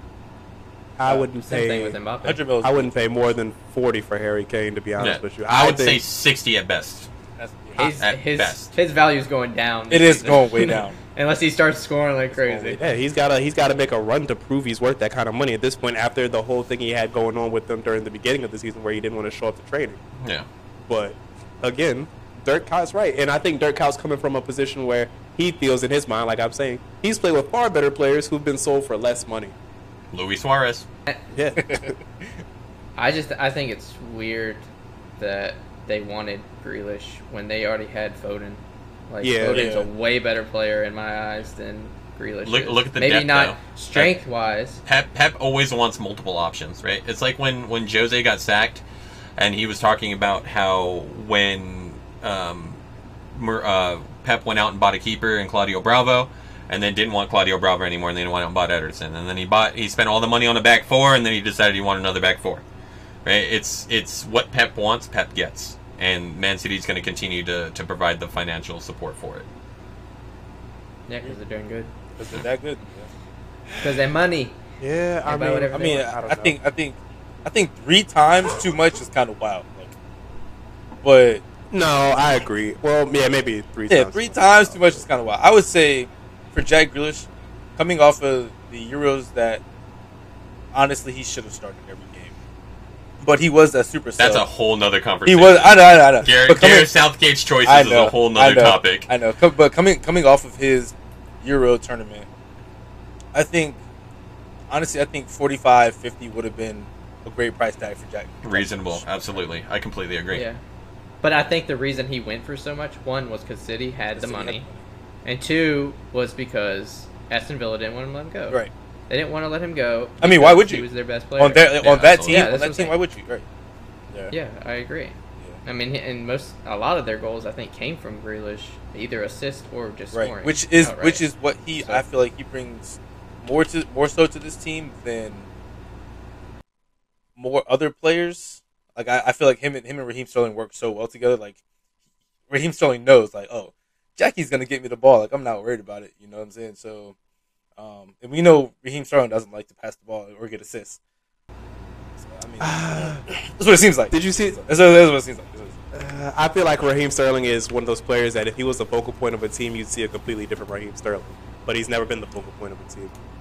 I wouldn't Same thing with Mbappe. 100 I wouldn't pay more than 40 for Harry Kane, to be honest Yeah. with you. I would say 60 at best. That's, His at his best. his value is going down. It is season. going way down. Unless he starts scoring like crazy. Yeah, he's got to he's got to make a run to prove he's worth that kind of money at this point. After the whole thing he had going on with them during the beginning of the season, where he didn't want to show up to training. Yeah. But again, Dirk Kuyt's right, and I think Dirk Kuyt's coming from a position where he feels in his mind, like I'm saying, he's played with far better players who've been sold for less money. Luis Suarez. Yeah, I just I think it's weird that they wanted Grealish when they already had Foden. Like Yeah. Foden's Yeah. a way better player in my eyes than Grealish. Look- is. look at the maybe depth, not though. strength wise. Pep Pep always wants multiple options, right? It's like when when Jose got sacked and he was talking about how when um, uh, Pep went out and bought a keeper and Claudio Bravo, and then didn't want Claudio Bravo anymore, and then he went out and bought Ederson, and then he bought he spent all the money on a back four, and then he decided he wanted another back four. Right? It's it's what Pep wants, Pep gets, and Man City is going to continue to to provide the financial support for it. Yeah, because they're doing good. Because they're that good. Because they're money. Yeah, I mean, I mean. I I, don't I think, I think, I think three times too much is kind of wild. Like, but no, I agree. Well, yeah, maybe three yeah, times. three times too much is kind of wild. I would say for Jack Grealish, coming off of the Euros, that honestly he should have started every game. But he was that super. That's a whole nother conversation. He was. I know. I know. I know. Gareth, But coming- Gareth Southgate's choices I is a whole I know, topic. I know, but coming coming off of his Euro tournament, I think honestly, I think 45, 50 would have been a great price tag for Jack. Reasonable, absolutely. I completely agree. Yeah. But I think the reason he went for so much, one was because City had the City had money, and two was because Aston Villa didn't want to let him go. Right. They didn't want to let him go. I mean, why would because He you? was their best player. On that Yeah, on that team, Yeah, on that's that team, I'm why would you? Right. Yeah. Yeah, I agree. Yeah. I mean, and most a lot of their goals I think came from Grealish, either assist or just Right. scoring. Which is outright. which is what he So- I feel like he brings more to more so to this team than more other players. Like I, I feel like him and him and Raheem Sterling work so well together. Like Raheem Sterling knows, like, oh, Jackie's gonna get me the ball. Like I'm not worried about it. You know what I'm saying? So, um, and we know Raheem Sterling doesn't like to pass the ball or get assists. So, I mean, that's what it seems like. Did you see? That's what, that's what it seems like. That's what it seems like. Uh, I feel like Raheem Sterling is one of those players that if he was the focal point of a team, you'd see a completely different Raheem Sterling. But he's never been the focal point of a team.